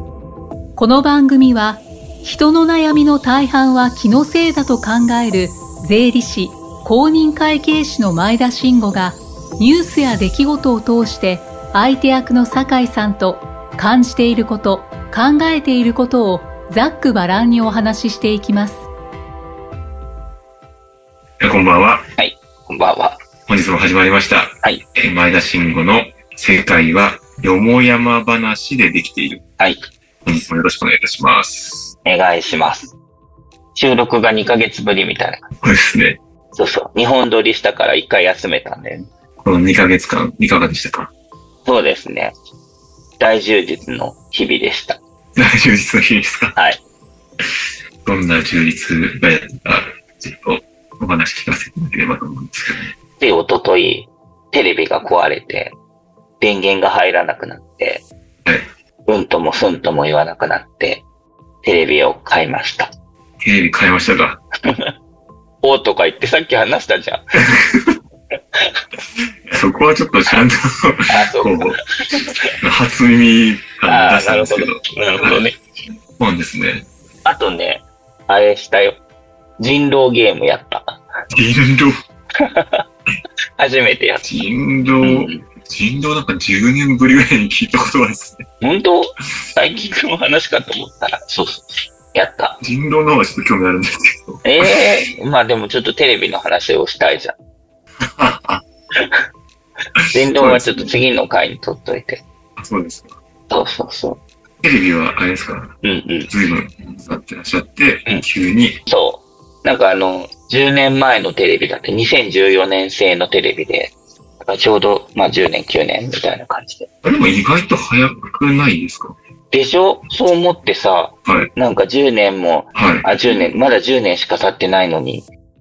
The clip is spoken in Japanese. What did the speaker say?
この番組は人の悩みの大半は気のせいだと考える税理士公認会計士の前田慎吾がニュースや出来事を通して相手役の酒井さんと感じていること考えていることをざっくばらんにお話ししていきますこんばんは。こんばんは。本日も始まりました。はいえー。前田慎吾の世界はよもやま話でできている。はい。本日もよろしくお願いいたします。お願いします。収録が2ヶ月ぶりみたいな。これですね。そうそう。日本撮りしたから1回休めたんで、ね。この2ヶ月間、いかがでしたかそうですね。大充実の日々でした。充実の日ですかはい。どんな充実がやったか、ちょっとお話聞かせていただければと思うんですけど、ね。で、一昨日テレビが壊れて、電源が入らなくなってはい、うんともすんとも言わなくなって、テレビを買いました。テレビ変えましたかおーとか言ってさっき話したじゃん。そこはちょっとち ゃんと、あ、そこうか。う、初耳感あ出あ、したなんるですほけどど。。なるほどね。そうなんですね。あとね、あれしたよ。人狼ゲームやった。人狼、初めてやった。人狼、人狼なんか10年ぶりぐらいに聞いたことがですね。 本当最近の話かと思ったら、そうそう。やった。人狼の方がちょっと興味あるんですけど。ええまあでもちょっとテレビの話をしたいじゃん。あ電動はちょっと次の回に撮っといて。そうですか。そうそうそテレビはあれですか、う。うんうん。随分使ってらっしゃって、うん急に、そう。なんかあの、10年前のテレビだって、2014年製のテレビで、だからちょうど、まあ10年、9年みたいな感じで。あでも意外と早くないですかでしょそう思ってさ、はい、なんか10年も、はい。あ、10年、まだ10年しか経ってないのに、